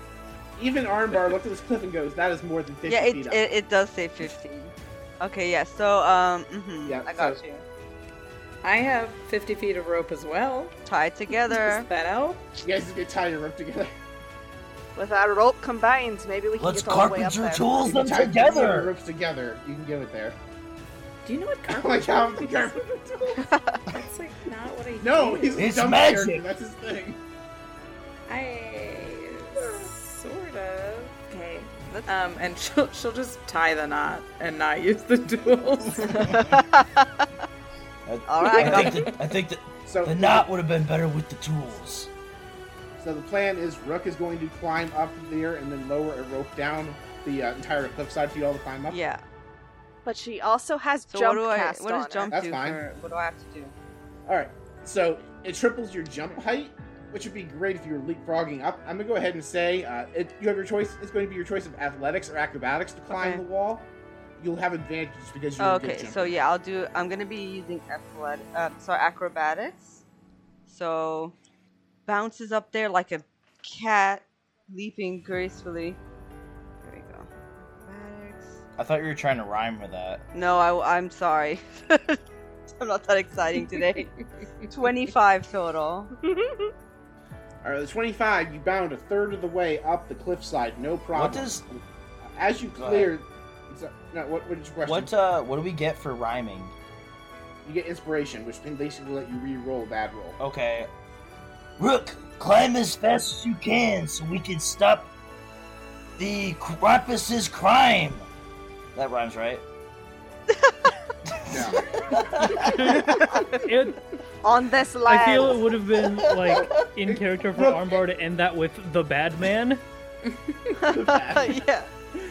Even Armbar looked at this cliff and goes, "That is more than fifty yeah, it, feet up." it it does say 15. Okay. Yeah. So um. mhm, Yeah, I got so- you. I have 50 feet of rope as well. Tied together. Is that out? you guys just get tied and roped together. With our rope combined, maybe we can Let's get all the way up carpenter there. tools You get them tied and you together. Ropes together. You can go it there. Do you know what Oh carpenter my god, is? the carpenter. That's like not what I No, do. he's a It's dumb character. magic. That's his thing. I sort of. Okay. That's- Um, and she'll she'll just tie the knot and not use the tools. I, All right, I think that, I think that So the knot would have been better with the tools. So the plan is Rook is going to climb up there and then lower a rope down the uh, entire cliffside for you all to climb up. Yeah. But she also has So jump what do I? cast What does on her. jump That's do? fine. For, what do I have to do? All right. So it triples your jump height, which would be great if you were leapfrogging up. I'm gonna go ahead and say uh, it, you have your choice. It's going to be your choice of athletics or acrobatics to climb Okay. the wall. You'll have advantage because you're a good Okay, jumper. so yeah, I'll do. I'm gonna be using athletic, uh, sorry, acrobatics. So bounces up there like a cat, leaping gracefully. There we go. Acrobatics. I thought you were trying to rhyme with that. No, I, am sorry. I'm not that exciting today. 25 total. All right, the 25, you bound a third of the way up the cliffside, no problem. What does As you Go clear, so- no, what, what is your question? what uh what do we get for rhyming? you get inspiration, which can basically let you re-roll a bad roll. Okay. Rook, climb as fast as you can so we can stop the Krampus's crime. That rhymes, right? No. It, on this I line. feel it would have been like in character for Look. Armbar to end that with the bad man. yeah.